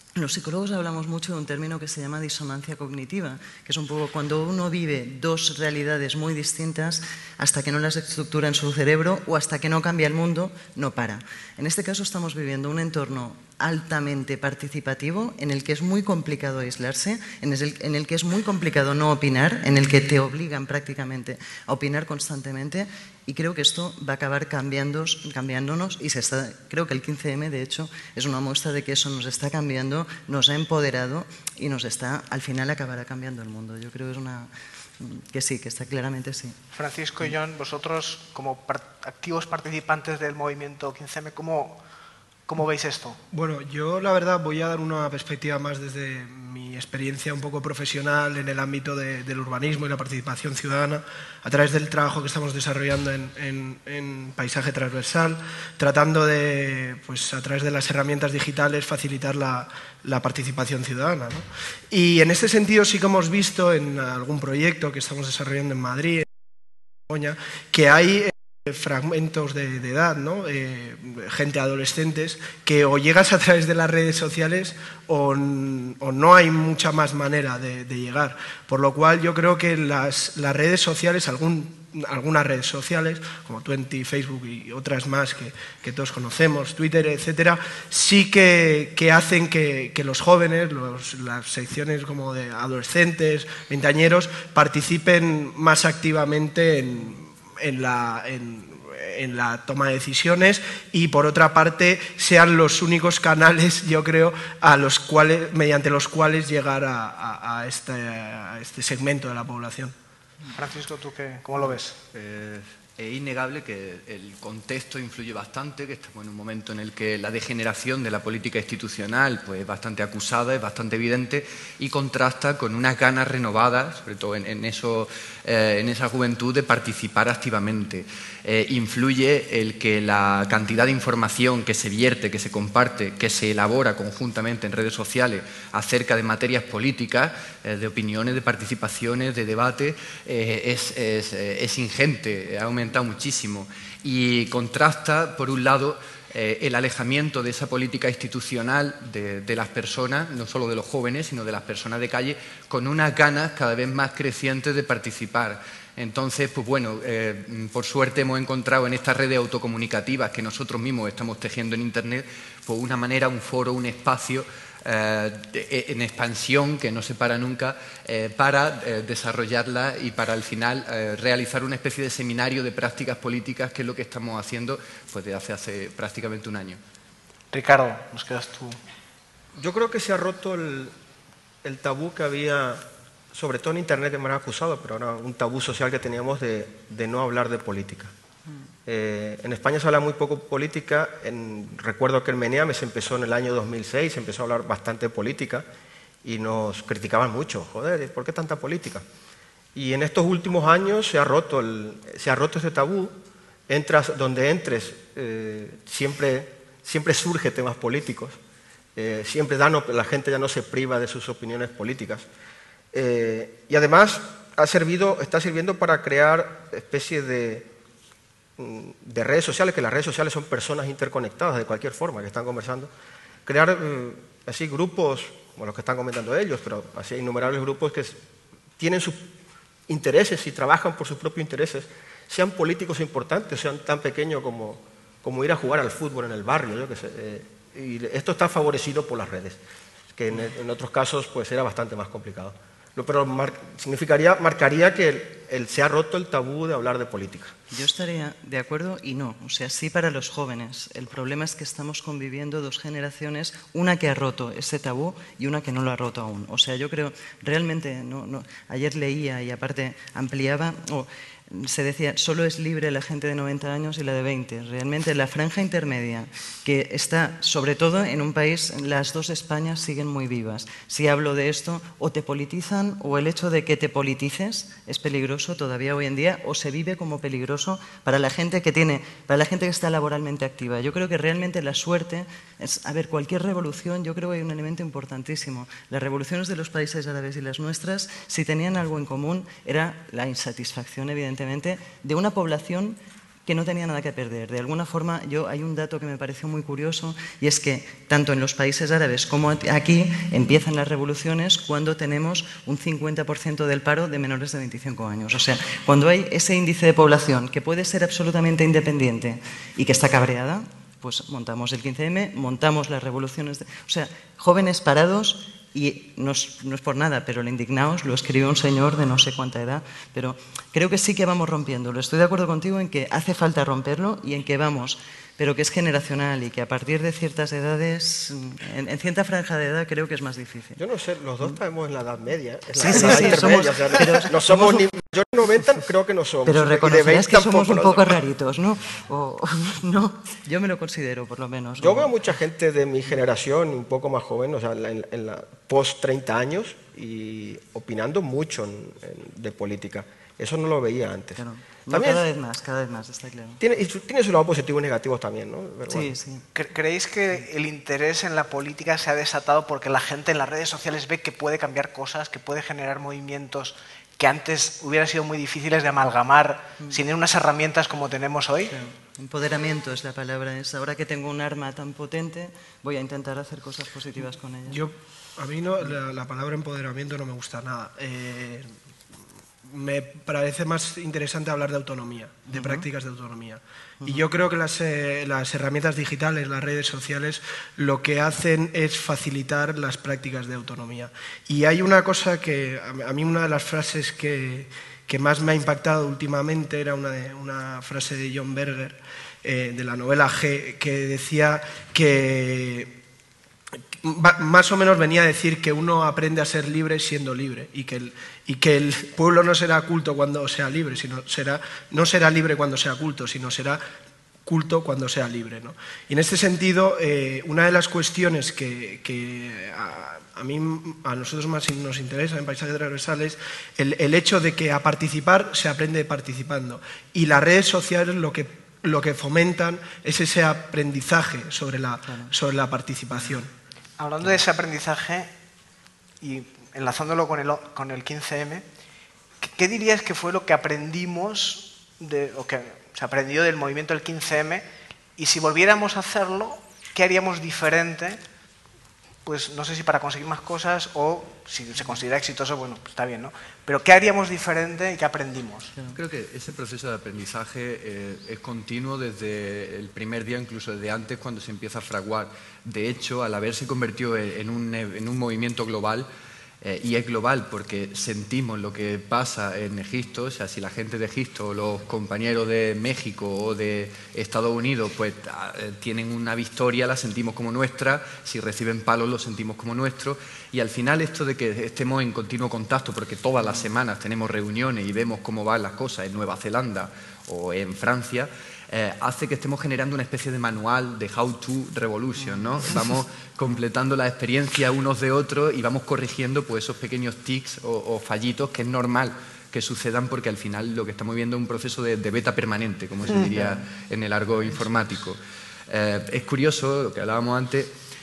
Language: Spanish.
los psicólogos hablamos mucho de un término que se llama disonancia cognitiva, que es un poco cuando uno vive dos realidades muy distintas hasta que no las estructura en su cerebro o hasta que no cambia el mundo, no para. En este caso estamos viviendo un entorno altamente participativo, en el que es muy complicado aislarse, en el, en el, que es muy complicado no opinar, en el que te obligan prácticamente a opinar constantemente y creo que esto va a acabar cambiándonos y se está, creo que el 15M de hecho es una muestra de que eso nos está cambiando, nos ha empoderado y nos está, al final acabará cambiando el mundo. Yo creo que es una, que sí, que está claramente sí. Francisco y John, vosotros como activos participantes del movimiento 15M, ¿cómo, ¿Cómo veis esto? Bueno, yo la verdad voy a dar una perspectiva más desde mi experiencia un poco profesional en el ámbito de, del urbanismo y la participación ciudadana, a través del trabajo que estamos desarrollando en, paisaje transversal, tratando de, pues a través de las herramientas digitales, facilitar la, participación ciudadana. Y en este sentido sí que hemos visto en algún proyecto que estamos desarrollando en Madrid, que hay fragmentos de, edad. Eh, gente adolescentes, que o llegas a través de las redes sociales o, no hay mucha más manera de, llegar. Por lo cual yo creo que las, redes sociales, algunas redes sociales, como Twenty, Facebook y otras más que, todos conocemos, Twitter, etcétera, sí que, hacen que, los jóvenes, las secciones como de adolescentes, veinteañeros, participen más activamente en en, la, en, en la toma de decisiones y por otra parte sean los únicos canales, yo creo, a los cuales, mediante los cuales llegar a, este, este, segmento de la población. Francisco, ¿tú qué, cómo lo ves? Eh, es innegable que el contexto influye bastante, que estamos en un momento en el que la degeneración de la política institucional pues, es bastante acusada, es bastante evidente y contrasta con unas ganas renovadas, sobre todo en, eso, eh, en esa juventud, de participar activamente. Eh, influye el que la cantidad de información que se vierte, que se comparte, que se elabora conjuntamente en redes sociales acerca de materias políticas, eh, de opiniones, de participaciones, de debate, es, es ingente, ha muchísimo y contrasta, por un lado, el alejamiento de esa política institucional de, las personas, no solo de los jóvenes, sino de las personas de calle, con unas ganas cada vez más crecientes de participar. Entonces, pues bueno, eh, por suerte hemos encontrado en estas redes autocomunicativas que nosotros mismos estamos tejiendo en Internet, pues una manera, un foro, un espacio eh, en expansión que no se para nunca eh, para desarrollarla y para al final realizar una especie de seminario de prácticas políticas que es lo que estamos haciendo pues desde hace, hace prácticamente un año. Ricardo, nos quedas tú. Yo creo que se ha roto el tabú que había sobre todo en Internet, que me han acusado, pero ahora un tabú social que teníamos de, no hablar de política. Eh, en España se habla muy poco política. recuerdo que el Meneame empezó en el año 2006, se empezó a hablar bastante política y nos criticaban mucho. Joder, ¿por qué tanta política? Y en estos últimos años se ha roto, se ha roto ese tabú. Entras donde entres, eh, siempre, siempre surge temas políticos. Eh, siempre la gente ya no se priva de sus opiniones políticas. Eh, y además ha servido, está sirviendo para crear especies de, de, redes sociales, que las redes sociales son personas interconectadas de cualquier forma que están conversando. Crear mm, así grupos, como los que están comentando ellos, pero así innumerables grupos que tienen sus intereses y trabajan por sus propios intereses, sean políticos importantes, sean tan pequeños como, como ir a jugar al fútbol en el barrio, yo que sé. Eh, y esto está favorecido por las redes, que en, otros casos pues era bastante más complicado pero significaría, marcaría que se ha roto el tabú de hablar de política. Yo estaría de acuerdo y no. O sea, sí para los jóvenes. El problema es que estamos conviviendo dos generaciones, una que ha roto ese tabú y una que no lo ha roto aún. O sea, yo creo, realmente, no, ayer leía y aparte ampliaba se decía, solo es libre la gente de 90 años y la de 20. Realmente la franja intermedia, que está sobre todo en un país, las dos Españas siguen muy vivas. Si hablo de esto, o te politizan o el hecho de que te politices es peligroso todavía hoy en día o se vive como peligroso para la gente que tiene, para la gente que está laboralmente activa. Yo creo que realmente la suerte es, a ver, cualquier revolución, yo creo que hay un elemento importantísimo. Las revoluciones de los países árabes y las nuestras, si tenían algo en común, era la insatisfacción, evidentemente de una población que no tenía nada que perder. De alguna forma, yo hay un dato que me pareció muy curioso y es que tanto en los países árabes como aquí empiezan las revoluciones cuando tenemos un 50% del paro de menores de 25 años. O sea, cuando hay ese índice de población que puede ser absolutamente independiente y que está cabreada, pues montamos el 15M, montamos las revoluciones. o sea, jóvenes parados y no es, por nada, pero el indignaos lo escribió un señor de no sé cuánta edad, pero creo que sí que vamos rompiéndolo. Estoy de acuerdo contigo en que hace falta romperlo y en que vamos pero que es generacional y que a partir de ciertas edades, en, cierta franja de edad, creo que es más difícil. Yo no sé, los dos estamos en la edad media. sí, sí, sí, somos, pero no somos, ni, yo en 90 creo que no somos. Pero reconocerás que somos un poco raritos, ¿no? no, yo me lo considero, por lo menos. Yo veo mucha gente de mi generación, un poco más joven, o sea, en la, post 30 años, y opinando mucho de política. Eso no lo veía antes cada vez más, cada vez más, está claro. Tiene, tiene su lado positivo y negativo también, ¿no? sí, sí. ¿Creéis que el interés en la política se ha desatado porque la gente en las redes sociales ve que puede cambiar cosas, que puede generar movimientos que antes hubieran sido muy difíciles de amalgamar mm. sin unas herramientas como tenemos hoy? Empoderamiento es la palabra. Es ahora que tengo un arma tan potente, voy a intentar hacer cosas positivas con ella. Yo, a mí no, la, palabra empoderamiento no me gusta nada. Eh, me parece más interesante hablar de autonomía, de prácticas de autonomía. Y yo creo que eh, las, herramientas digitales, las redes sociales, lo que hacen es facilitar las prácticas de autonomía. Y hay una cosa que, a mí una de las frases que, que más me ha impactado últimamente era una, una frase de John Berger, eh, de la novela G, que decía que más o menos venía a decir que uno aprende a ser libre siendo libre y que el, y que el pueblo no será culto cuando sea libre, sino será, no será libre cuando sea culto, sino será culto cuando sea libre. Y en este sentido, eh, una de las cuestiones que, a, mí, a nosotros más nos interesa en Paisajes Transversales, el, el hecho de que a participar se aprende participando. Y las redes sociales lo que, lo que fomentan es ese aprendizaje sobre la, sobre la participación. Hablando de ese aprendizaje y enlazándolo con el, con el 15M, ¿qué dirías que fue lo que aprendimos de, o que se aprendió del movimiento del 15M y si volviéramos a hacerlo, ¿qué haríamos diferente? Pues no sé si para conseguir más cosas o si se considera exitoso, bueno, pues está bien, ¿no? Pero ¿qué haríamos diferente y qué aprendimos? Creo que ese proceso de aprendizaje eh, es continuo desde el primer día, incluso desde antes cuando se empieza a fraguar. De hecho, al haberse convertido en un, en un movimiento global, eh, y es global porque sentimos lo que pasa en Egipto, o sea, si la gente de Egipto los compañeros de México o de Estados Unidos pues ah, eh, tienen una victoria, la sentimos como nuestra, si reciben palos lo sentimos como nuestro. Y al final esto de que estemos en continuo contacto porque todas las semanas tenemos reuniones y vemos cómo van las cosas en Nueva Zelanda o en Francia, eh, hace que estemos generando una especie de manual de How to Revolution, ¿no? Vamos completando la experiencia unos de otros y vamos corrigiendo pues, esos pequeños tics o, fallitos que es normal que sucedan porque al final lo que estamos viendo es un proceso de, beta permanente, como se diría en el argot informático. Eh, es curioso, lo que hablábamos antes,